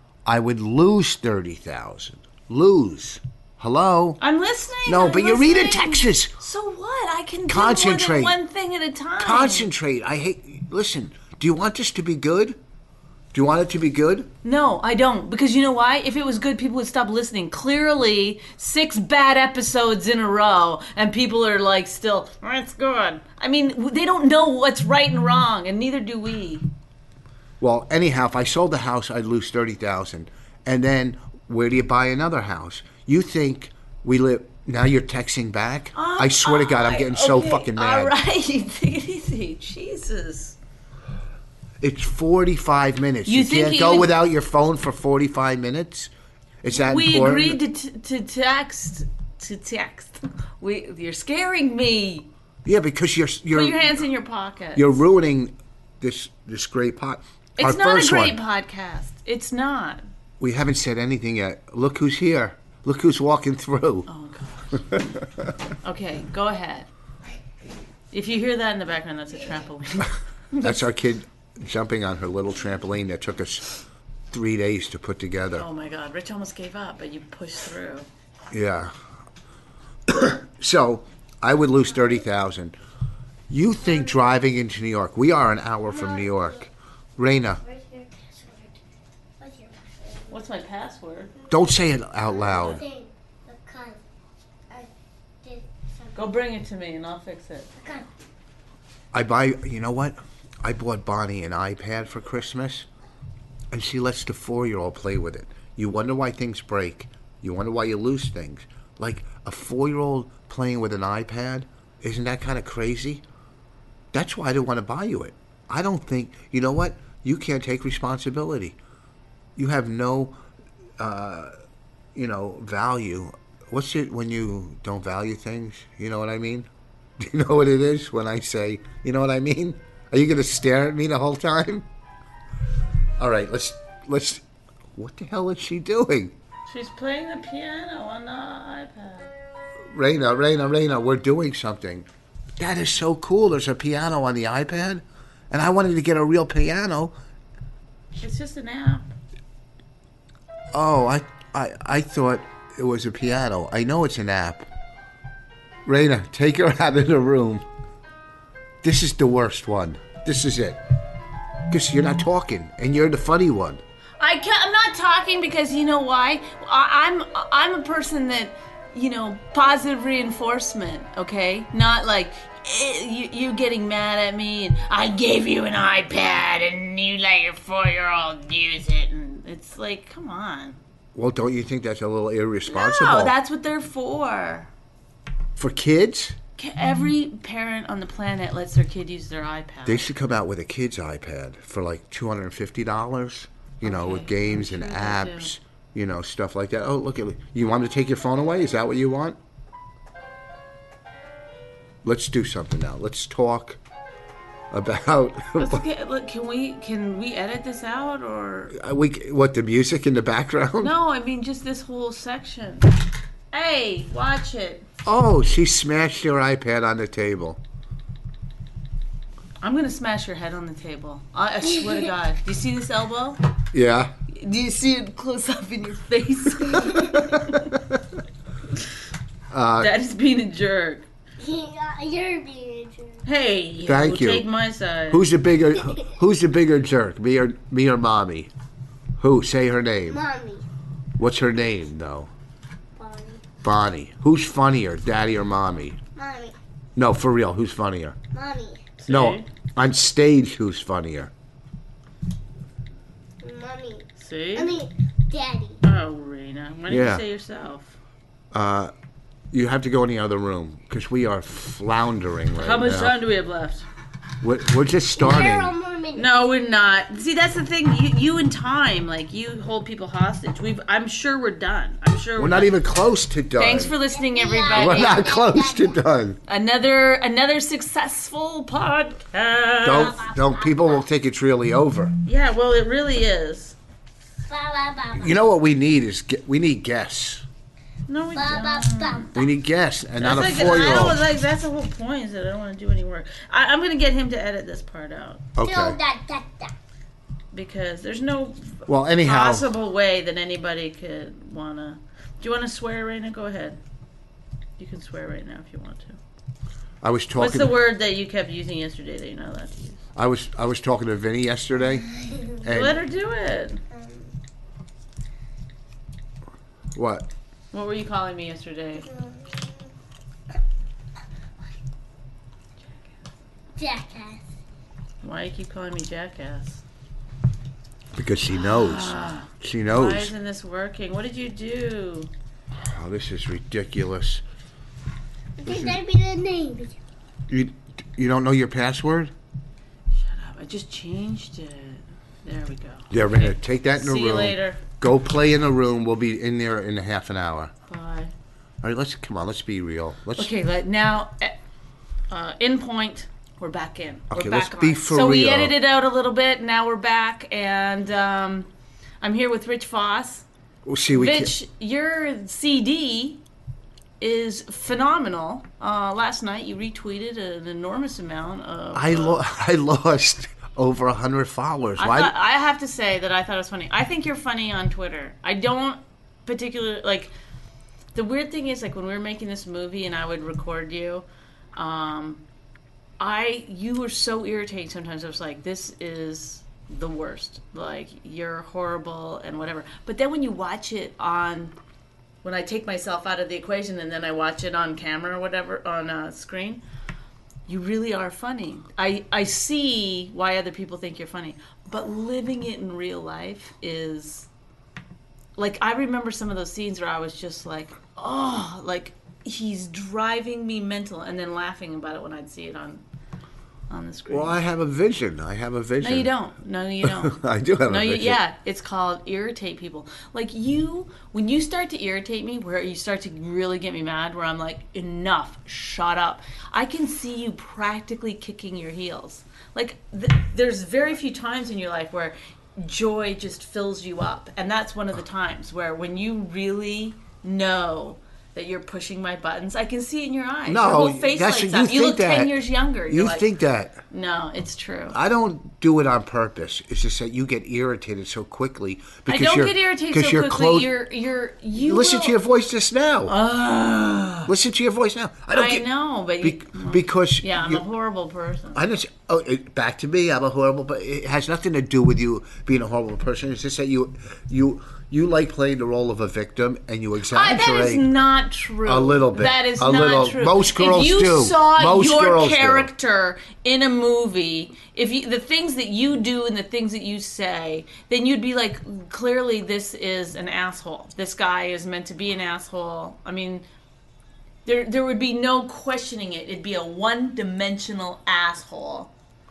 I would lose thirty thousand. Lose. Hello. I'm listening. no, I'm but you're reading listening. Texas. So what? I can Concentrate. Do more than one thing at a time. Concentrate. I hate. Listen. Do you want this to be good? Do you want it to be good? No, I don't. Because you know why? If it was good, people would stop listening. Clearly, six bad episodes in a row, and people are like, still, "Oh, it's good. I mean, w- they don't know what's right and wrong, and neither do we. Well, anyhow, if I sold the house, I'd lose thirty thousand, and then where do you buy another house? You think we live? Now you're texting back. I swear to God, I'm getting so Okay, fucking mad. All right, take it easy. Jesus. It's forty-five minutes. You You, think can't you go would- without your phone for forty-five minutes. Is that We important? agreed to, t- to text. To text. We, you're scaring me. yeah, because you're you're Put your hands in your pocket. you're ruining this this great pot. Our it's not a first great one. podcast. It's not. We haven't said anything yet. Look who's here. Look who's walking through. Oh, gosh. okay, go ahead. If you hear that in the background, that's a trampoline. That's our kid jumping on her little trampoline that took us three days to put together. Oh my God, Rich almost gave up, but you pushed through. Yeah. so I would lose thirty thousand. You think driving into New York? We are an hour from New York. Raina, Where's your password? What's your password? What's my password? don't say it out loud. Thing. Because I did something. Go bring it to me and I'll fix it. Because I buy. You know what? I bought Bonnie an iPad for Christmas, and she lets the four-year-old play with it. You wonder why things break. You wonder why you lose things. Like a four-year-old playing with an iPad, isn't that kind of crazy? That's why I didn't want to buy you it. I don't think you know what. You can't take responsibility. You have no, uh, you know, value. What's it when you don't value things? You know what I mean? Do you know what it is when I say? You know what I mean? Are you going to stare at me the whole time? All right, let's let's. What the hell is she doing? She's playing the piano on the iPad. Raina, Raina, Raina, we're doing something. That is so cool. There's a piano on the iPad, and I wanted to get a real piano. It's just an app. Oh, I, I, I thought it was a piano. I know it's an app. Raina, take her out of the room. This is the worst one. This is it. Because you're not talking, and you're the funny one. I can't, I'm not talking because you know why? I, I'm I'm a person that you know positive reinforcement. Okay, not like eh, you you getting mad at me and I gave you an iPad and you let your four year old use it and it's like come on. Well, don't you think that's a little irresponsible No, that's what they're for. for kids? Ca- Every parent on the planet lets their kid use their iPad. They should come out with a kids iPad for like two hundred and fifty dollars. You know, with games and they do. apps. You know, stuff like that. Oh, look at you want 'em to take your phone away? Is that what you want? Let's do something now. Let's talk about That's okay. Look, can we can we edit this out or we what the music in the background. No, I mean just this whole section. Hey, watch it. Oh, she smashed your iPad on the table. I'm gonna smash your head on the table. I, I swear to God. Do you see this elbow? Yeah. Do you see it close up in your face? that is being a jerk. you're being a jerk. Hey, Thank we'll you. Take my side. Who's the bigger Who's the bigger jerk? Me or me or mommy? Who? Say her name. Mommy. What's her name though? Bonnie. Bonnie. Who's funnier, daddy or mommy? Mommy. No, for real, who's funnier? Mommy. No, on stage, who's funnier? Mommy. See? I mean, Daddy. Oh, Rena. Why didn't Yeah. you say yourself? Uh, you have to go in the other room because we are floundering right How much now. time do we have left? We're, we're just starting. No, we're not. See, that's the thing. You, you and time, like you hold people hostage. We've. I'm sure we're done. I'm sure We're not even close to done. Thanks for listening, everybody. We're not close to done. Another another successful podcast. Don't, don't. People will think it's really over. Yeah, well, it really is. You know what we need is ge- we need guests. No, we don't. We need guests and not Like, a four I year don't old. like. That's the whole point. Is that I don't want to do any work. I, I'm gonna get him to edit this part out Okay. because there's no Well, anyhow, possible way that anybody could wanna. Do you want to swear right now? Go ahead. You can swear right now if you want to. I was What's the talking. word that you kept using yesterday that you're not allowed to use? I was I was talking to Vinny yesterday. Let And her do it. what? What were you calling me yesterday? Jackass. Mm-hmm. Why you keep calling me jackass? Because she knows. She Ah. Why knows. isn't this working? What did you do? Oh, this is ridiculous. Did that be the name? You you don't know your password? Shut up. Oh, I just changed it. There we go. Yeah, we're gonna take that in the See room. you later. Go play in the room. We'll be in there in a half an hour. Bye. All right, let's come on. Let's be real. Let's Okay, let, now, eh, uh, in point, we're back in. Okay, we're let's back be on. for so we real. edited out a little bit. Now we're back, and um, I'm here with Rich Foss. Well, see. We can, Rich, your CD is phenomenal. Uh, last night you retweeted an enormous amount of. I lo- I lost over hundred followers. I, Why? thought, I have to say that I thought it was funny. I think you're funny on Twitter. I don't particularly like. The weird thing is, like when we were making this movie and I would record you, um, I you were so irritating sometimes. I was like, this is the worst. Like you're horrible and whatever. But then when you watch it on. When I take myself out of the equation and then I watch it on camera or whatever on uh, screen, you really are funny. I, I see why other people think you're funny, but living it in real life is like I remember some of those scenes where I was just like, oh, like he's driving me mental, and then laughing about it when I'd see it on on the screen. well, I have a vision. I have a vision. no, you don't. No, you don't. I do have No, a you, vision. yeah, it's called irritate people. Like you, when you start to irritate me, where you start to really get me mad, where I'm like, enough, shut up. I can see you practically kicking your heels. Like th- there's very few times in your life where joy just fills you up, and that's one of the times where when you really know. That you're pushing my buttons. I can see it in your eyes. No, your whole face that's- lights you up. You think look ten that. years younger. You're You like, think that? no, it's true. I don't do it on purpose. It's just that you get irritated so quickly I because don't you're, get irritated so because quickly. you're close. you're you're you Listen will- Ah. to your voice just now. Listen to your voice now. I don't I get know, but be- you, because yeah, I'm you- a horrible person. I just oh, it, back to me. I'm a horrible, but it has nothing to do with you being a horrible person. It's just that you you you like playing the role of a victim and you I- exaggerate. Oh, that is not true. A little bit. That is A not little. true. Most girls if you do. saw Most your girls do. character in a movie, if you, the things that you do and the things that you say, then you'd be like, clearly, this is an asshole. This guy is meant to be an asshole. I mean, there there would be no questioning it. It'd be a one dimensional asshole,